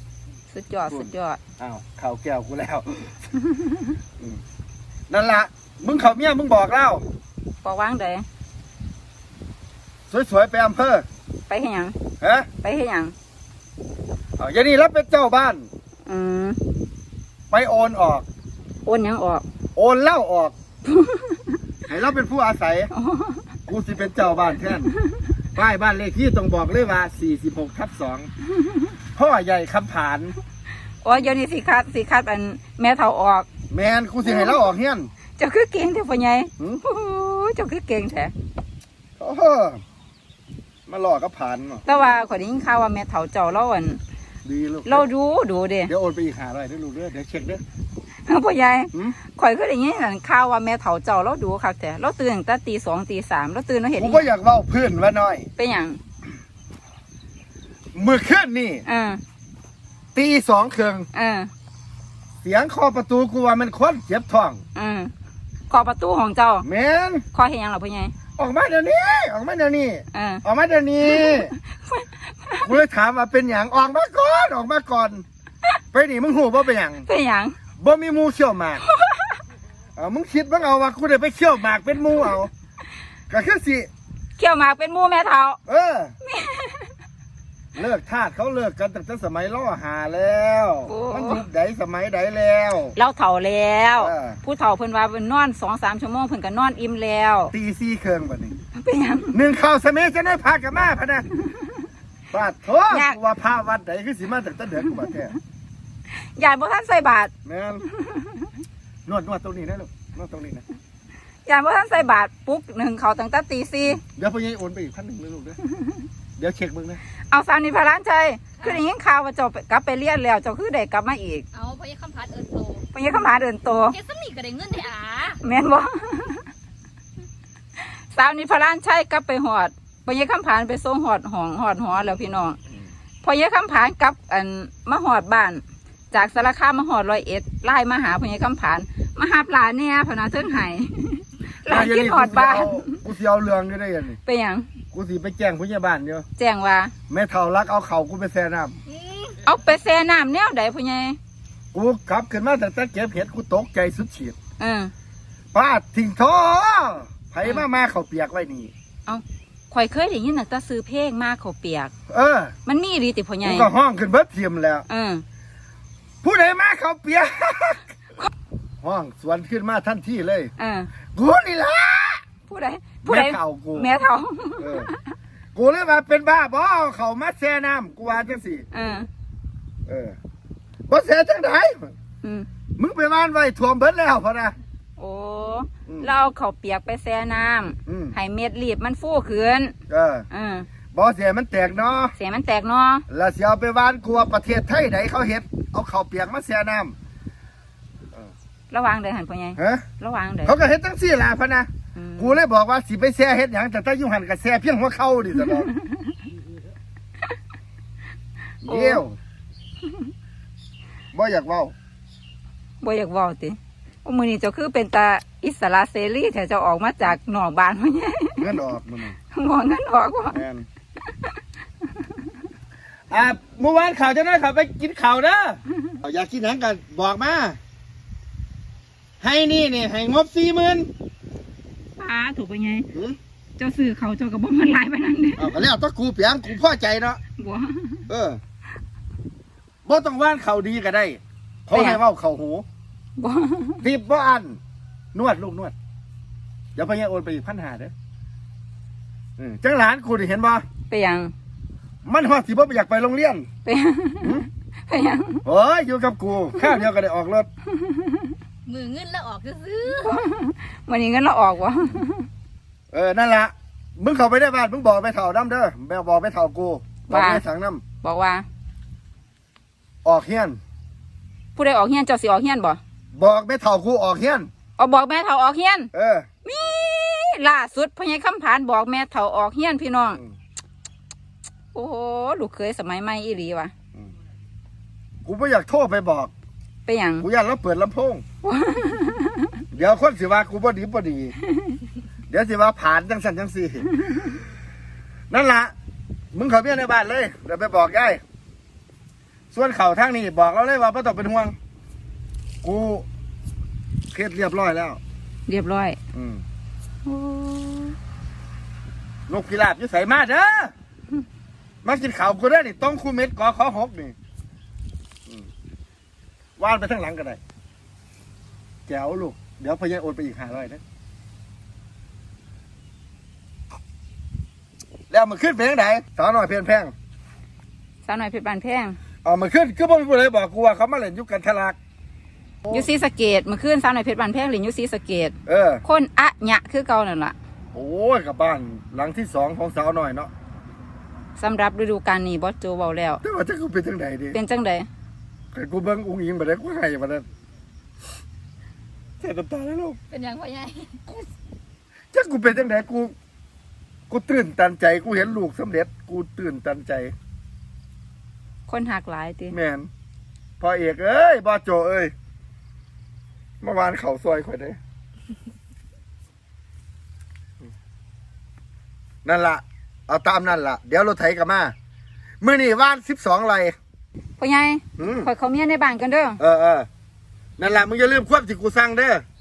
สุดยอดสุดยอดอ้าวเข่าแก้วกูแล้วอืมนั่นละมึงเขาเมียมึงบอกเล่าบ่วางเด้อ สวยๆไปอำเภอไปเฮ็ดหยังฮะไปเฮ็ดหยังเอาอย่างนี้รับเป็นเจ้าบ้าน อืมไปโอนออก โอนหยังออกโอนเหล่าออก ให้เราเป็นผู้อาศัยกูสิเป็นเจ้าบ้านแทนป้ายบ้านเลขที่ต้องบอกเลยว่า 46ทับ2พ่อใหญ่คำผาน โอ้ยเดี๋ยวนี้สิคัดสิคัดอันแม่เฒ่าออก แมนกูสิให้เราออกเฮียน เจ้าคือเก่งแท้พ่อใหญ่หืม โอ้โหเจ้าคือเก่งแท้ โอ้โห มาหลอกกับผานเนาะแต่ว่าข่อยได้ยินข่าวว่าแม่เฒ่าเจ้าเราอันดีลูกเราดูดูเด้เดี๋ยวโอนไปอีกหาร้อยเดี๋ยวลูกเด้อเดี๋ยวเช็คเด้อพ่อใหญ่หืมข่อยเคยได้ยินอันข่าวว่าแม่เฒ่าเจ้าเราดูคักแต่เราตื่นตั้งแต่ตีสองตีสามเราตื่นเราเห็นกูอีก็หยังอยากเว้าเพื่อนว่าน้อย เป็นหยังมือขึ้นนี่เออตีสองเครื่องเออเสียงเคอประตูกูว่ามันคนเจ็บท้องเอ อขอประตูของเจ้าแมนขอเห็นยังหรอพ่อใหญ่ออกมาเดี๋ยวนี้ ออกมาเดี๋ยวนี้ เออออกมาเดี๋ยวนี้กูเลยถามว่าเป็นอย่างออกมาก่อนออกมาก่อน ไปนี่มึงหูว่าเป็นอย่างเป็นหยังบ่มีหมูเขี่ยวหมากเอามึงคิดบ้างเอาว่ากูได้ไปเขี่ยวหมากเป็นหมูเอาก็คือสิเขี่ยวหมากเป็นหมูแม่เฒ่าเออ เลิกทาสเขาเลิกกันตั้งแต่สมัยล่อหาแล้วมันยุคใดสมัยใดแล้ว เราเฒ่าแล้ว เออ ผู้เฒ่าเพิ่นว่าเพิ่นนอนสองสามชั่วโมงเพิ่นก็นอนอิ่มแล้วตีซี่เครื่องบัดนี้เป็นหยัง หนึ่งข้าวสมัยจะได้พากันมาพะนะบาดโทษยาก ว่าพาวัดใดคือสิมาตั้งแต่เดือนกูมาแท้ยานบ่ทันใส่บาตรแม่นนวดนวดตรงนี้นะลูกนวดตรงนี้นะยานบ่ทันใส่บาตรปลุ๊กหนึ่งเขาตั้งแต่ตีสี่เดี๋ยวพ่อใหญ่โอนไปอีกพันหนึ่งเลยลูกเด้อ เดี๋ยวเช็คมึงนะเอาสาวนิพาร้านใจคือได้ยินข่าวว่าเจ้าไปกลับไปเรียนแล้วเจ้าคือได้กลับมาอีกเอาเพราะยังคำพัดเอิญโตเพิ่นยังคำหาเดินโตเฮ็ดสำนีก็ได้เงินได้อาแม่นบ่สาวนิพาร้านใช่กลับไปหอดพอยายคำผานไปส่งหอดห้องหอดหอแล้วพี่น้องพอยายคำผานกลับอันมาหอดบ้านจากสารคามมาหอดร้อยเอ็ดไล่มาหาพอยายคำผานมาหาปลาเนี่ยพะนาเทิงไห้หลานกินหอดบ้านกูสิเอาเรื่องอยู่ได้ยังนี่เป็นหยัง กูสิไปแจ้งผู้ใหญ่บ้านเดียวแจ้งว่า แม่เฒ่ารักเอาเข่ากูไปแช่น้อืมเอาไปแช่น้ำแนวใดพ่อใหญ่ำกูกลับขึ้นมาแต่แต่เก็บเห็ดกูตกใจสุดฉีดเออป้าทิ้งท้อไผมามาเขาเปียกไว้นี่ ข่อยเคยได้ยินตั้งแต่ซื้อเพลงมาเขาวเปียก เออ มันมีอีหลีติพ่อใหกูญ่ก็ห้องขึ้นเบิดเทียมแล้ว เออผู้ใดมาเขาเปียก ห้องสวนขึ้นมาทันทีเลย เออกูนี่ล่ะ ผู้ใดผู้แม่ใดเก่ากู แม่เฒ่าเออกูเลยมาเป็นบ้าบ่เอาเขามาแช่น้ำกูว่าจังสิเออเออบ่แช่จังไดอืมมึงไปบ้านไว้ท่วมเบิดแล้วพอนะ โอ้อืม เราเอาข้าวเปียกไปแช่น้ำอืมให้เม็ดรีบมันฟูขึ้นเออเออบ่เสียมันแตกเนาะเสียงมันแตกเนาะแล้วสิเอาไปบ้านกลัวประเทศไทยไหนเขาเฮ็ดเอาข้าวเปียกมาแช่น้ระวังเด้อหันพ่อใหญ่ำฮะระวังเด้อเขาก็เฮ็ดจังซี่ล่ะพะนะอืม กูเลยบอกว่าสิไปแช่เฮ็ดหยังแต่ถ้าอยู่หันก็แช่เพียงหัวเข่าดิตลอดเยี่ยวบ่อยากเว้าบ่อยากเว้าติว่ามื้อนี้เจ้าคือเป็นตาอิสระเสรีแต่เจ้าออกมาจากนอกบ้านพ่อใหญ่เงินออกมันน่ะมองงั้นออกว่าแม่นอะเมื่อวานข่าวจะได้ข่าวไปกินข่าวเด้อเอาอยากกินหยังกันบอกมา ให้นี่นี่ให้งบสี่หมื่นป้า ถูกพ่อใหญ่เจ้าซื้อเขาวเจ้าก็บ่มันหลายปานนั้นเด้เอาก็แล้วต้องกูเปียงกูพอใจเนาะบ่เออบ่ต้องว่านเขาดีก็ได้เขาให้เว่าเขาหูบ่ทิบบ่อัน นวดลูกนวด เดี๋ยวพญาโอนไปอีกพันหาเด้อเออจังหลานกูได้เห็นบ่ไปหยังมันฮอดสิบ่ไปอยากไปโรงเรียน ไปหยังไปหยังโอ้ยอยู่กับกูข้าวเดียวก็ได้ออกรถ มือเงินแล้วออกซื้อวันนี้เงินเราออกบ่เออนั่นละมึงเข้าไปได้บ้านมึงบอกไปเถ่าน้ำเด้อแมวบอกไปเถ่ากูบอกไปสั่งน้บอกว่าำออกเฮียน ผู้ใดออกเฮียนเจ้าสิออกเฮียนบ่บอกไปเถ่ากูออกเฮียนเอาบอกแม่เฒ่าออกเฮียน เออ มีล่าสุดพ่อใหญ่คำผานบอกแม่เฒ่าออกเฮียนพี่น้องอืมโอ้โหลูกเคยสมัยใหม่อีหลีว่ะกูไม่อยากโทรไปบอก ไปหยังกูอยากเราเปิดลำโพง เดี๋ยวคนสิว่ากูบ่ดีบ่ดี เดี๋ยวสิว่าผ่านจังสันจังสี่ นั่นละมึงเขาเมียในบ้านเลย เดี๋ยวไปบอกยายส่วนเขาทางนี้บอกเราเลยว่าไม่ต้องเป็นห่วง กูเคล็ดเรียบร้อยแล้ว เรียบร้อยอืมโอ้นกพิราบอยู่ใส่มาเด้อมากินข้าวกูได้อนี่ต้องคูเม็ดกอขอหกนี่อืม ว่านไปทั้งหลังก็ได้แจ๋วลูก เดี๋ยวพยายโอนไปอีกห้าร้อยนะแล้วมันขึ้นไปยังไงสาวหน่อยเพียนแพงสาวหน่อยเพชรบานแพงเอามาขึ้นก็บ่มีผู้ใดบอกกูว่าเขามาเล่นอยุคกันทะลักอยู่ศรีสะเกดเมื่อคืนสาวหน่อยเพชรบานแพงหลินอยู่ศรีสะเกดเออ คนอะหยะคือเก่านั่นล่ะโอ้ยกับบ้านหลังที่สองของสาวหน่อยเนาะสำหรับฤดูกาลนี้บอสโจเบาแล้ว แต่ว่าจะกูเป็นจังไดดีเป็นจังใด แต่กูเบิ่งอุ้งอิงมาได้กูให้มาได้เสียน้ำตาแล้วลูกเป็นหยังพ่อใหญ่จักกูเป็นจังไดกู กูตื่นตันใจ กูเห็นลูกสำเร็จ กูตื่นตันใจ คนหักหลายติแม่นพอเอกเอ้ยบอโจเอ้ยเมื่อวานเขาซอยข่อยได้นั่นละเอาตามนั่นละเดี๋ยวรถไถกลับมาเมื่อนี่ว่านสิบสองไร พ่อใหญ่อืมข่อยเขาเมียในบ้านกันเด้อเออเออนั่นละมึงอย่าลืมควบที่กูสั่งเด้อ